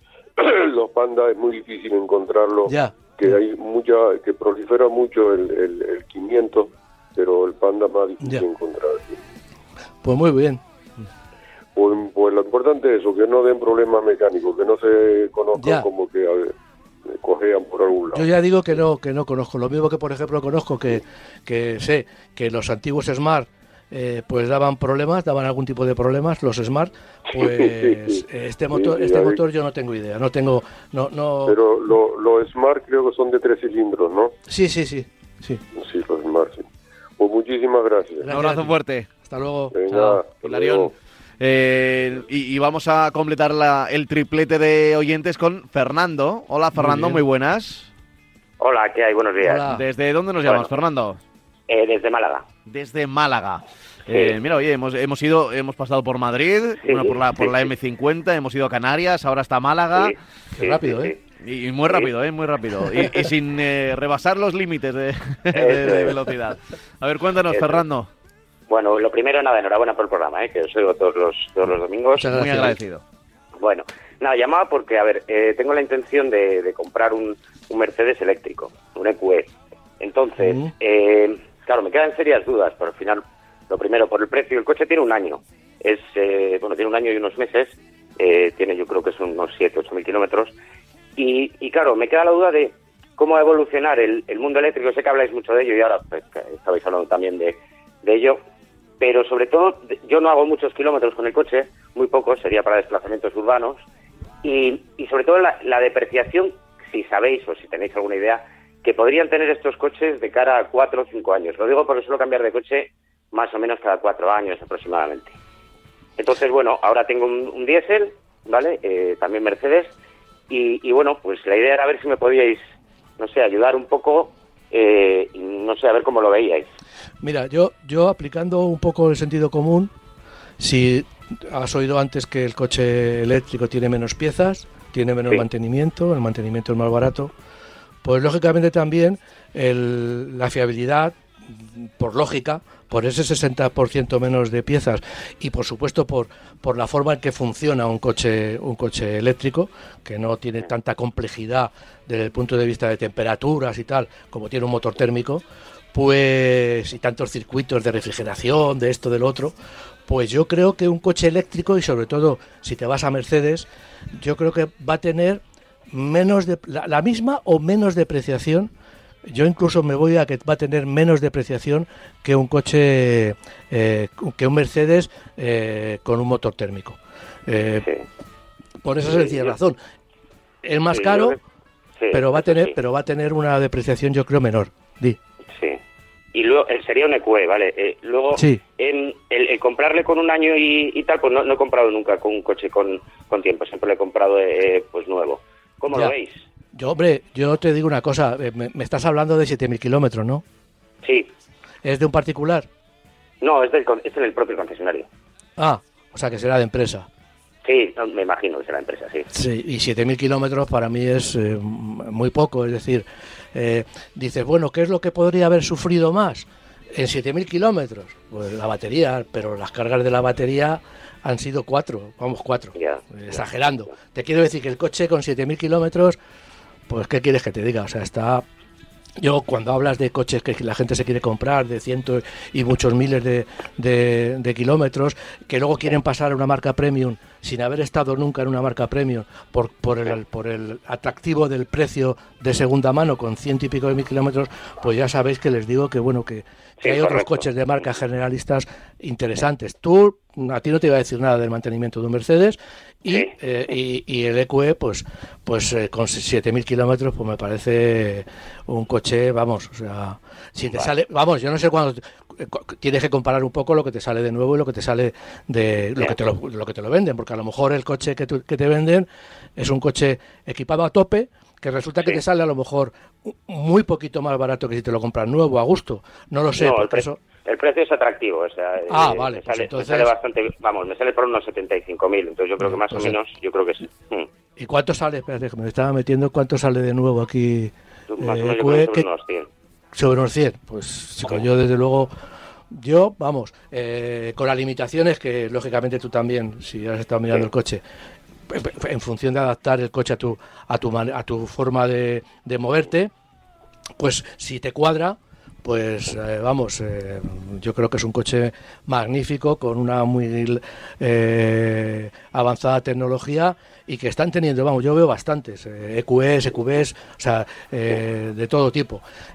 los pandas es muy difícil encontrarlo. Ya. Que hay mucha, que prolifera mucho el, el, 500, pero el panda más difícil encontrar. Pues muy bien. Pues, pues, lo importante es eso, que no den problemas mecánicos, que no se conozcan como que cojean por algún lado. Yo ya digo que no, que no conozco. Lo mismo que, por ejemplo, conozco que, que sé que los antiguos Smart eh, pues daban problemas, daban algún tipo de problemas, los Smart, pues este motor, este motor yo no tengo idea, no tengo, no, no. Pero los Smart creo que son de tres cilindros, ¿no? Sí, sí, sí, sí. Sí, los Smart, sí. Pues muchísimas gracias. Un abrazo fuerte. Hasta luego. Venga, eh, y, vamos a completar la, el triplete de oyentes con Fernando. Hola, Fernando, muy, buenas. Hola, ¿qué hay? Buenos días. ¿Desde dónde nos llamas, Fernando? Eh, desde Málaga. Desde Málaga. Eh, mira, oye, hemos, hemos ido, hemos pasado por Madrid, por la, por la M50, hemos ido a Canarias, ahora está Málaga. rápido, ¿eh? Y, muy rápido, ¿eh? Muy rápido. Y, sin eh, rebasar los límites de, velocidad. A ver, cuéntanos, Fernando. Bueno, lo primero, nada, enhorabuena por el programa, ¿eh? que os oigo todos los, todos los domingos. Muy agradecido. Bueno, nada, llamaba porque, a ver, tengo la intención de, comprar un, un, Mercedes eléctrico, un EQE. Entonces, claro, me quedan serias dudas, pero al final lo primero, por el precio. El coche tiene un año. Es, eh, bueno, tiene un año y unos meses. Eh, tiene, yo creo que son unos 7, 8 mil kilómetros. Y, y, claro, me queda la duda de cómo va a evolucionar el, mundo eléctrico. Sé que habláis mucho de ello y ahora pues, estabais hablando también de, ello. Pero sobre todo, yo no hago muchos kilómetros con el coche, muy pocos, sería para desplazamientos urbanos. Y, y sobre todo la, depreciación, si sabéis o si tenéis alguna idea, que podrían tener estos coches de cara a 4 o 5 años. Lo digo porque suelo cambiar de coche más o menos cada cuatro años aproximadamente. Entonces, bueno, ahora tengo un, diésel, ¿vale? Eh, también Mercedes. Y, bueno, pues la idea era ver si me podíais, no sé, ayudar un poco, eh, no sé, a ver cómo lo veíais. Mira, yo, yo aplicando un poco el sentido común, si has oído antes que el coche eléctrico tiene menos piezas, tiene menos mantenimiento, el mantenimiento es más barato, pues lógicamente también la fiabilidad, por lógica, por ese 60% menos de piezas y por supuesto por, por la forma en que funciona un coche, un coche eléctrico, que no tiene tanta complejidad desde el punto de vista de temperaturas y tal, como tiene un motor térmico, pues y tantos circuitos de refrigeración, de esto, del otro, pues yo creo que un coche eléctrico y sobre todo si te vas a Mercedes, yo creo que va a tener menos de, la misma o menos depreciación yo incluso me voy a que va a tener menos depreciación que un coche, eh, que un Mercedes eh, con un motor térmico. Eh, por esa sencilla razón. Es más caro, pero va a tener, pero va a tener una depreciación, yo creo, menor. Di. Sí. Y luego sería un EQE, ¿vale? luego, en el, comprarle con un año y, tal, pues no, he comprado nunca con un coche con, con tiempo, siempre lo he comprado pues nuevo. ¿Cómo lo veis? Yo, hombre, yo te digo una cosa, eh, me, estás hablando de 7.000 kilómetros, ¿no? Sí. ¿Es de un particular? No, es del, es del propio concesionario. Ah, o sea que será de empresa. Sí, me imagino que será de empresa, sí. Sí, y 7.000 kilómetros para mí es eh, muy poco, es decir, eh, dices, bueno, ¿qué es lo que podría haber sufrido más? En 7.000 kilómetros, pues la batería, pero las cargas de la batería han sido cuatro, vamos, cuatro, exagerando. Te quiero decir que el coche con 7.000 kilómetros pues, ¿qué quieres que te diga? O sea, está yo cuando hablas de coches que la gente se quiere comprar de cientos y muchos miles de, de, kilómetros, que luego quieren pasar a una marca premium sin haber estado nunca en una marca premium por, por, el, por el atractivo del precio de segunda mano con ciento y pico de mil kilómetros, pues ya sabéis que les digo que bueno que, hay otros coches de marca generalistas interesantes. Tú, a ti no te iba a decir nada del mantenimiento de un Mercedes y, eh, y, el EQE, pues, pues eh, con 7.000 kilómetros, pues me parece un coche, vamos, o sea, si te sale, vamos, yo no sé cuándo, tienes que comparar un poco lo que te sale de nuevo y lo que te sale de lo que te lo, lo, que te lo venden, porque a lo mejor el coche que, que te venden es un coche equipado a tope, que resulta que te sale a lo mejor muy poquito más barato que si te lo compras nuevo a gusto. No lo sé. No, el, el, precio es atractivo. O sea, ah, eh, vale. Me pues sale, sale, bastante, vamos, me sale por unos 75.000. Entonces yo creo que más o pues menos, yo creo que sí. Mm. ¿Y cuánto sale? Espérate, que me estaba metiendo. ¿Cuánto sale de nuevo aquí? Más o menos sobre unos 100. Sobre unos 100. Pues chico, yo desde luego yo, vamos, eh, con las limitaciones que lógicamente tú también, si has estado mirando el coche, en función de adaptar el coche a tu, a tu, a tu forma de, de moverte, pues si te cuadra, pues eh, vamos, eh, yo creo que es un coche magnífico con una muy eh, avanzada tecnología y que están teniendo, vamos, yo veo bastantes, EQS, EQBs, o sea, de todo tipo.